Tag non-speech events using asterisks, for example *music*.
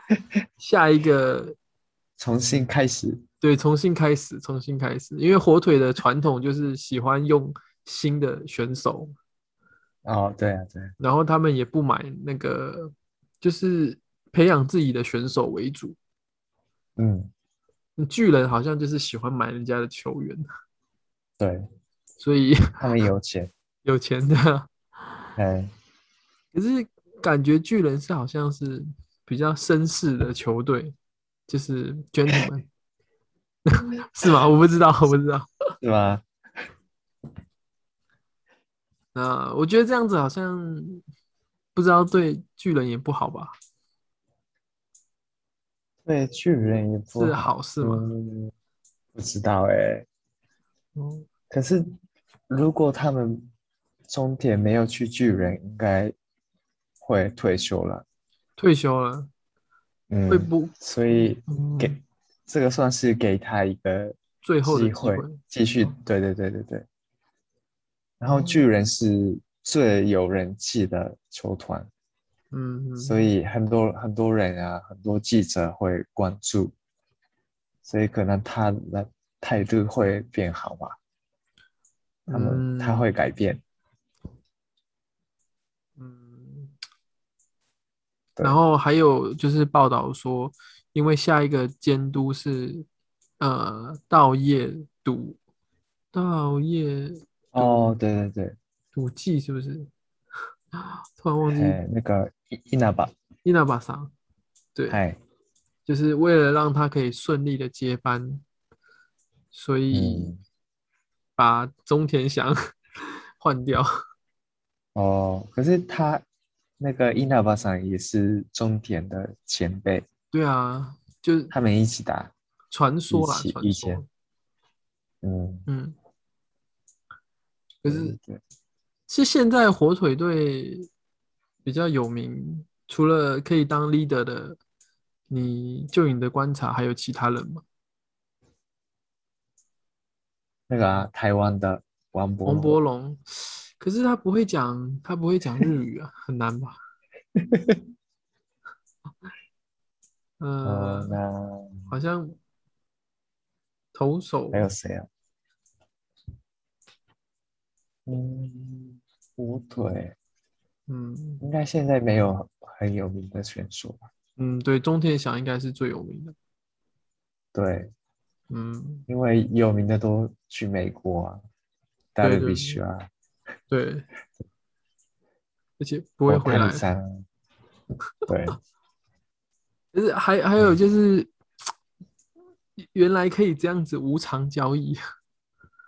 *laughs* 下一个重新开始，对，重新开始，重新开始，因为火腿的传统就是喜欢用新的选手，哦，对啊，对啊，然后他们也不买那个，就是培养自己的选手为主。嗯，巨人好像就是喜欢买人家的球员，对，所以 *laughs* 他们有钱， *laughs* 有钱的。哎，可是感觉巨人是好像是比较绅士的球队，就是 gentleman，是吗？我不知道，我不知道。是吗？那我觉得这样子好像不知道对巨人也不好吧？对，巨人也不是好事吗？嗯，不知道哎。嗯，可是，如果他们中田没有去巨人，应该会退休了。退休了嗯会，不？所以嗯，给这个算是给他一个最后的机机会会，继续嗯。对对对对对。然后哦巨人是最有人气的球团，嗯，嗯所以很多很多人啊，很多记者会关注，所以可能他的态度会变好吧，他们他嗯会改变。嗯，对然后还有就是报道说，因为下一个监督是呃道业赌道业哦，对对对，赌技是不是？ *laughs* 突然忘记哎，那个伊伊娜吧，伊那巴桑，对，哎，就是为了让他可以顺利的接班，所以嗯，把中田翔 *laughs* 换掉。哦，可是他那个伊娜巴桑也是中田的前辈，对啊，就是他们一起打，传说啦，起传以说前，嗯，嗯。可是，对对是现在火腿队比较有名，除了可以当 leader 的，你就你的观察，还有其他人吗？那个啊，台湾的王博王伯龙，可是他不会讲，他不会讲日语啊，很难吧？ *laughs* 呃，嗯，那好像投手还有谁啊？嗯，火腿嗯应该现在没有很有名的选手吧？嗯，对，中天祥应该是最有名的。对，嗯，因为有名的都去美国啊，大对卫对比须啊，对，而且不会回来。山啊，对，可是还还嗯有就是，原来可以这样子无偿交易，